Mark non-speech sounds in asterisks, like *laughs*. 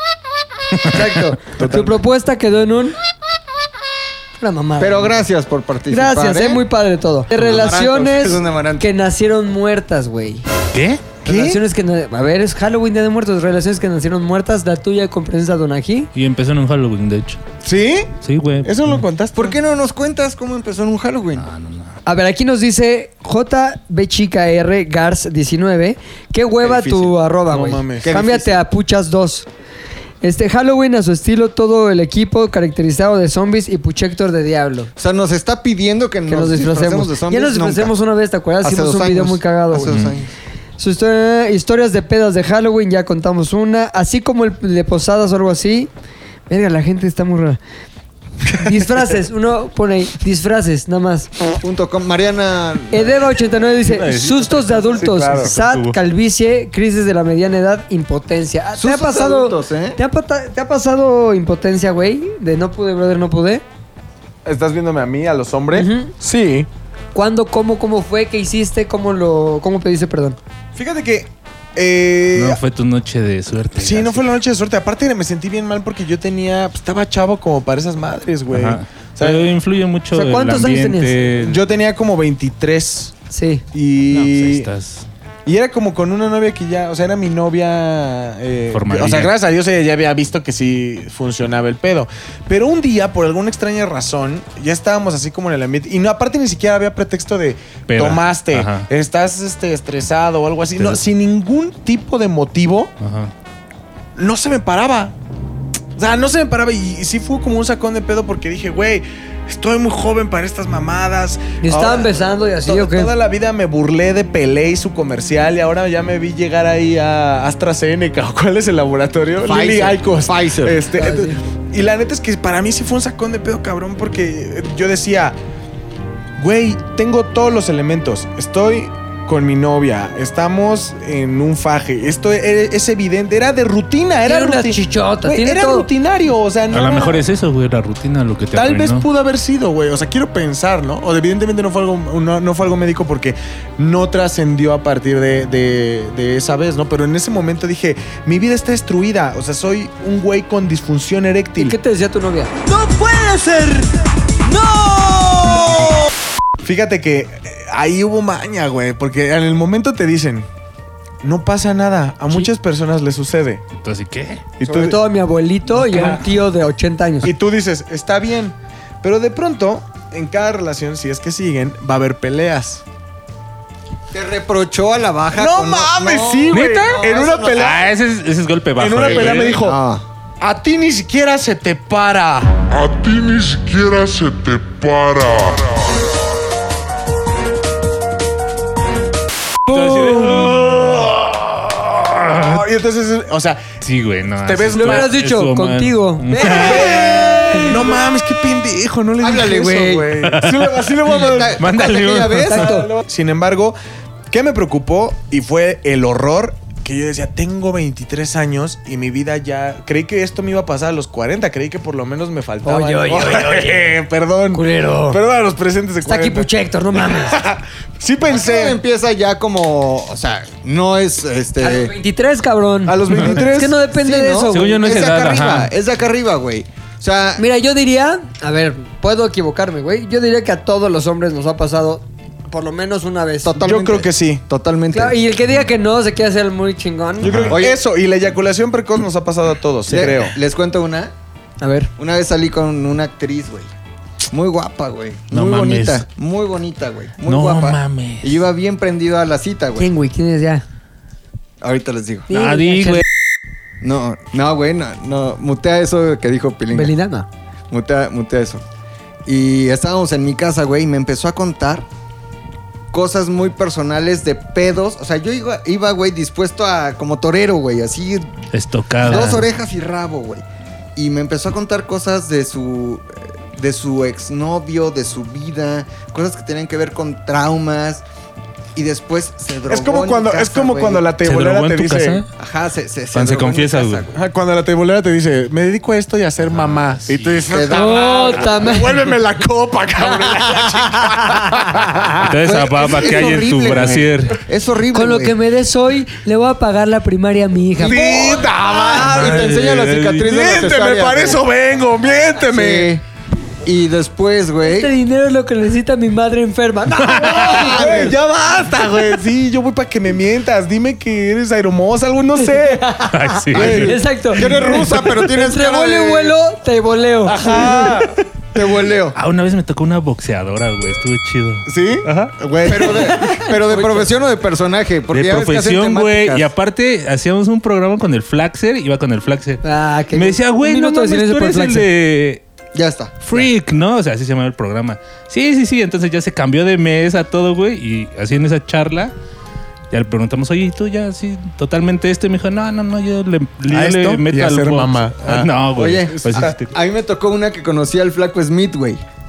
Exacto. Tu propuesta quedó en un. Una mamada. Pero gracias por participar. Gracias, es ¿eh? muy padre todo. De Un amaranto, relaciones es un amaranto. que nacieron muertas, güey. ¿Qué? Relaciones que. na- A ver, es Halloween Día de Muertos. Relaciones que nacieron muertas. La tuya con Princesa Donají. Y empezó en un Halloween, de hecho. ¿Sí? Sí, güey. Eso lo contaste. Ah, ¿Por qué no nos cuentas cómo empezó en un Halloween? A ver, aquí nos dice JBCHICAR Gars 19. Qué hueva Qué difícil. tu arroba, No güey. mames. Qué Cámbiate difícil. a Puchas 2. Este Halloween a su estilo, todo el equipo caracterizado de zombies y Puchector de Diablo. O sea, nos está pidiendo que, Que nos disfracemos. de zombies. ya nos disfracemos Nunca. una vez, ¿te acuerdas? Hace Hicimos dos un video años. muy cagado. Hace güey. dos años. Su historia- historias de pedas de Halloween, ya contamos una. Así como el de posadas o algo así. Verga, la gente está muy rara. Disfraces, uno pone ahí, disfraces, nada más. Punto com. Mariana. Edeva89 dice: Sustos de adultos, Sí, claro. SAT, calvicie, crisis de la mediana edad, impotencia. Ah, ¿Te ha Sustos de pasado, adultos, ¿eh? ¿te, ha pata- te ha pasado impotencia, güey? De no pude, brother, no pude. ¿Estás viéndome a mí, a los hombres? Ujú. Sí. ¿Cuándo, cómo, cómo fue, qué hiciste, cómo lo, cómo pediste perdón? Fíjate que. eh, No fue tu noche de suerte. Sí, no fue la noche de suerte. Aparte me sentí bien mal porque yo tenía, pues, estaba chavo como para esas madres, güey. Ajá. O sea, Pero influye mucho O sea, ¿cuántos el años ambiente. yo tenía como 23 Sí. y No, pues ahí estás. y era como con una novia que ya, o sea, era mi novia eh, Formalilla. o sea, gracias a Dios ella ya había visto que sí funcionaba el pedo. Pero un día por alguna extraña razón ya estábamos así como en el ambiente y no aparte ni siquiera había pretexto de Peda. tomaste, Ajá. estás este estresado o algo así, no, Te- sin ningún tipo de motivo. Ajá. no se me paraba. O sea, no se me paraba y, y sí fue como un sacón de pedo porque dije, güey, estoy muy joven para estas mamadas. Y estaban Ahora- besando y así, to- ¿o qué? Toda la vida me burlé de Pelé y su comercial y ahora ya me vi llegar ahí a AstraZeneca. *laughs* ¿o ¿Cuál es el laboratorio? Pfizer. Lilly Icos. Pfizer. Este, Ah, sí. entonces- y la neta es que para mí sí fue un sacón de pedo cabrón porque eh, yo decía, güey, tengo todos los elementos. Estoy con mi novia, estamos en un faje. Esto e- es evidente, era de rutina, era Tiene unas ruti- chichotas, Güey, tiene era todo. rutinario, o sea, no A lo era- mejor es eso, güey, la rutina, lo que te Tal vez arruinó. pudo haber sido, güey. O sea, quiero pensar, ¿no? O evidentemente no fue algo, no, no fue algo médico porque no trascendió a partir de, de- de esa vez, ¿no? Pero en ese momento dije, mi vida está destruida. O sea, soy un güey con disfunción ¿Y eréctil. qué te decía tu novia? Fíjate que eh, ahí hubo maña, güey. Porque en el momento te dicen, no pasa nada. A muchas personas les sucede. Entonces, ¿qué? Y Sobre tú- todo a mi abuelito y a Claro. un tío de 80 años. Y tú dices, está bien. Pero de pronto, en cada relación, si es que siguen, va a haber peleas. Te reprochó a la baja. ¡No con- mames, no. sí, güey! ¿Neta? en No, una eso no- pelea... Ah, ese es, ese es golpe bajo. En una eh, pelea güey. me dijo, Ah. a ti ni siquiera se te para. A ti ni siquiera se te para. Ah, Tú así de, "Ah". Y entonces, *laughs* o sea, Sí, güey, no. Te eso ves- es Lo tu- hubieras es dicho, tu- contigo. Mm. no mames, qué pendejo, no le dije Háblale, eso, güey. Sí le- Así le voy a mandar. *laughs* *laughs* Mándale ¿Aquella un- vez? Exacto. Sin embargo, ¿qué me preocupó? Y fue el horror que yo decía, tengo 23 años y mi vida ya... Creí que esto me iba a pasar a los 40, creí que por lo menos me faltaba... Oye, oye, oye, *laughs* perdón. Culero. Perdón a los presentes de Está aquí 40. Puchector, no mames. *laughs* Sí Se pensé... empieza ya como. O sea, no es A los este. 23, cabrón. *laughs* A los 23. Es que no depende Sí, de ¿no? eso, Según güey. yo no es de edad, acá arriba. ajá. Es de acá arriba, güey. O sea, Mira, yo diría, a ver, puedo equivocarme, güey. Yo diría que a todos los hombres nos ha pasado por lo menos una vez. totalmente. Yo creo que sí. Totalmente. Claro, y el que diga que no se quiere hacer el muy chingón. Yo creo que Oye. eso y la eyaculación precoz nos ha pasado a todos, Le- creo. Les cuento una. A ver. Una vez salí con una actriz, güey. Muy guapa, güey. No muy mames. bonita. Muy bonita, güey. Muy No guapa. mames. Y yo iba bien prendido a la cita, güey. ¿Quién, güey? ¿Quién es ya? Ahorita les digo. Ah, di, güey. No, no, güey, no, no. Mutea eso que dijo Pilinga. Belinda, no. Mutea, mutea eso. Y estábamos en mi casa, güey, y me empezó a contar cosas muy personales de pedos. O sea, yo iba, iba, güey, dispuesto a como torero, güey, así Estocada. Dos orejas y rabo, güey. Y me empezó a contar cosas de su de su exnovio, de su vida, cosas que tenían que ver con traumas. Y después se drogó. Es como en cuando, mi casa, es como güey. cuando la ¿Se drogó teibolera en te tu dice. casa? Ajá, se, se, drogó en Cuando se mi confiesa, casa, güey. Ajá, Cuando la teibolera te dice, me dedico a esto y a ser mamá. sí. Y tú dices, Ah. Te da- ¡Puta *laughs* madre! vuélveme la copa, *laughs* cabrón. Toda esa Ah, Güey, baba es- es que hay en tu horrible, *laughs* brasier. Es horrible. Con lo güey. que me des hoy, le voy a pagar la primaria a mi hija. Ah, y te enseña la cicatriz de la Miénteme, cesárea, para güey. eso vengo, miénteme. Sí. Y después, Este güey. dinero es lo que necesita mi madre enferma. *laughs* ¡No! Ah, güey, ya basta, *laughs* güey. Sí, yo voy para que me mientas. Dime que eres aeromosa, algo, no sé. Ay, sí. Exacto. Que eres rusa, pero tienes Entre cara vuelo de- y vuelo, te voleo. Ajá. ah, Te voleo. Ah, una vez me tocó una boxeadora, güey. Estuvo chido. ¿Sí? Ajá. Güey. Pero de, pero de profesión o de personaje. Porque de ya ves que hacen profesión, güey. temáticas. Y aparte, hacíamos un programa con el Flaxer. Iba con el Flaxer. Ah, qué- me decía, un güey, no minuto de mames, tú silencio por eh. eres el Flaxer. de Ya está. Freak, ¿no? O sea, así se llamaba el programa. Sí, sí, sí. Entonces ya se cambió de mesa todo, güey. Y así en esa charla, ya le preguntamos, oye, ¿y tú ya así totalmente esto? Y me dijo, no, no, no, yo le, yo le esto? meto Y al hacer box". mamá. Ah, Ah. no, güey. Oye, Ah. Pues, a, este- a mí me tocó una que conocía al flaco Smith, güey.